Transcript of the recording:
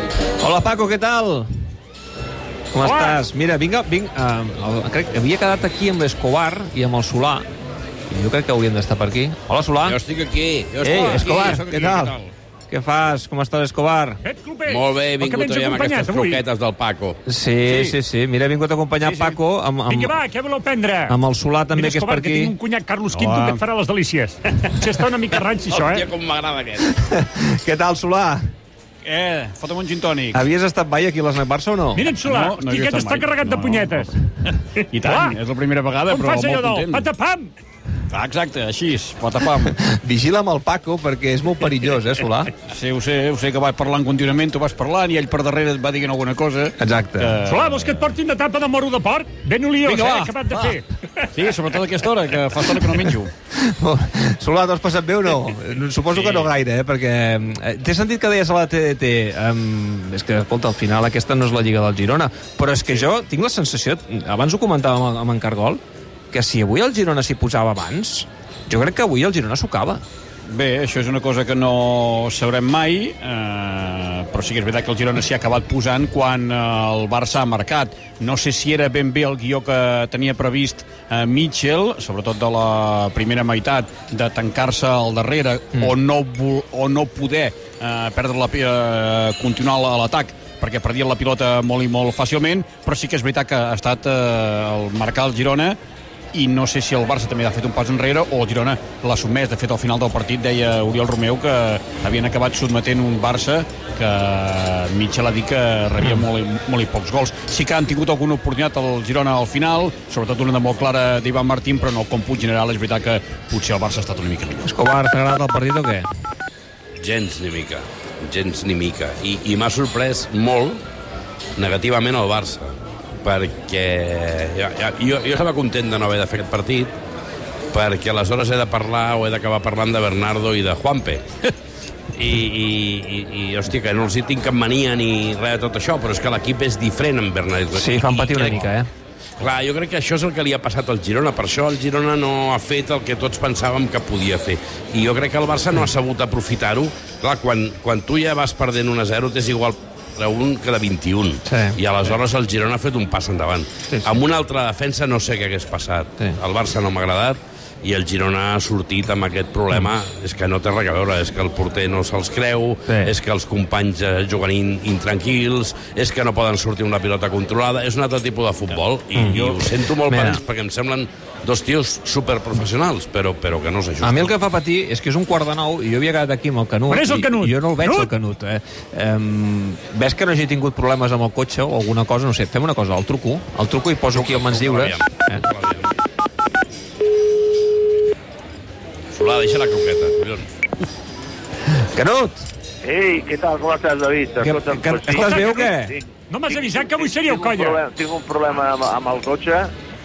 Hola, Paco, què tal? Com Hola. estàs? Mira, vinga, vinga eh, el- crec que havia quedat aquí amb l'Escobar i amb el Solà. Jo crec que haurien d'estar per aquí. Hola, Solà. Jo estic aquí. Jo Ei, estic Escobar, sóc què tal? Què fas? Com estàs, Escobar? Et clubers. Molt bé, he El que vingut m'ens avui amb aquestes acompanyat avui. truquetes del Paco. Sí, sí, sí. Mira, he vingut a acompanyar sí, sí. Paco amb, Vinga, amb, va, què voleu prendre? amb el Solà, també, Mira, que és per Escobar, aquí. que tinc un cunyat Carlos Quinto Hola. que et farà les delícies. Potser està una mica ranxi, això, Hòstia, eh? com m'agrada aquest. Què tal, Solà? Eh, fotem un gin tònic. Havies estat mai aquí a l'Snac Barça o no? Mira en Solà, No, no hosti, hi he aquest estat està mai. carregat de No. punyetes. I tant, Clar. és la primera vegada, Com fas però molt allò del content. patapam? Ah, exacte, així, patapam. Vigila amb el Paco, perquè és molt perillós, eh, Solà? sí, ho sé, ho sé que vas parlant contínuament, tu vas parlant i ell per darrere et va dient alguna cosa. Exacte. Eh, Solà, vols que et portin una tapa de moro de porc? Ben oliós, Vinga, eh? va, Acabat de va. fer. Sí, sobretot a aquesta hora, que fa estona que no menjo. Solà, t'ho has passat bé o no? Suposo sí. que no gaire, eh? perquè... eh, Té sentit que deies a la TDT... Um, és que, escolta, al final aquesta no és la Lliga del Girona, però és que sí. jo tinc la sensació, abans ho comentàvem amb- amb en Cargol, que si avui el Girona s'hi posava abans, jo crec que avui el Girona s'ocava. Bé, això és una cosa que no sabrem mai, eh, però sí que és veritat que el Girona s'hi ha acabat posant quan eh, el Barça ha marcat. No sé si era ben bé el guió que tenia previst eh, Mitchell, sobretot de la primera meitat, de tancar-se al darrere mm. o, no, vo- o no poder eh, perdre la, pi- eh, continuar l- l'atac perquè perdien la pilota molt i molt fàcilment, però sí que és veritat que ha estat eh, el marcar el Girona i no sé si el Barça també ha fet un pas enrere o el Girona l'ha sotmès. De fet, al final del partit deia Oriol Romeu que havien acabat sotmetent un Barça que Mitchell ha dit que rebia molt, i- molt i pocs gols. Sí que han tingut alguna oportunitat el Girona al final, sobretot una de molt clara d'Ivan Martín, però no, com punt general és veritat que potser el Barça ha estat una mica millor. Escobar, t'ha agradat el partit o què? Gens ni mica. Gens ni mica. I, i m'ha sorprès molt negativament el Barça perquè ja, ja, jo, jo estava content de no haver de fer aquest partit perquè aleshores he de parlar o he d'acabar parlant de Bernardo i de Juanpe i, i, i, i hòstia, que no els hi tinc cap mania ni res de tot això, però és que l'equip és diferent amb Bernardo. Sí, fan patir I una crec- mica, eh? Clar, jo crec que això és el que li ha passat al Girona. Per això el Girona no ha fet el que tots pensàvem que podia fer. I jo crec que el Barça no ha sabut aprofitar-ho. Clar, quan, quan tu ja vas perdent 1 a 0, t'és igual de 1 que de 21. Sí. I aleshores el Girona ha fet un pas endavant. Sí, sí. Amb una altra defensa no sé què hagués passat. Sí. El Barça no m'ha agradat i el Girona ha sortit amb aquest problema és que no té res a veure, és que el porter no se'ls creu, Sí. és que els companys eh, juguen in, intranquils, és que no poden sortir una pilota controlada, és un altre tipus de futbol i, mm. i ho sento molt Mira. per ells perquè em semblen dos tios superprofessionals, però, però que no s'ajusten. A mi el que em fa patir és que és un quart de nou i jo havia quedat aquí amb el Canut. On és el i- Canut? I jo no el veig, Canut? el Canut. Eh? Um, ves que no hagi tingut problemes amb el cotxe o alguna cosa, no sé. Fem una cosa, el truco. El truco i poso aquí a mans lliures. Eh? Solà, deixa la croqueta, collons. Canut! Ei, què tal? Com estàs, David? Que- que- estàs bé o què? No m'has avisat que avui seria el tinc un colla. Problema, tinc un problema amb, amb el cotxe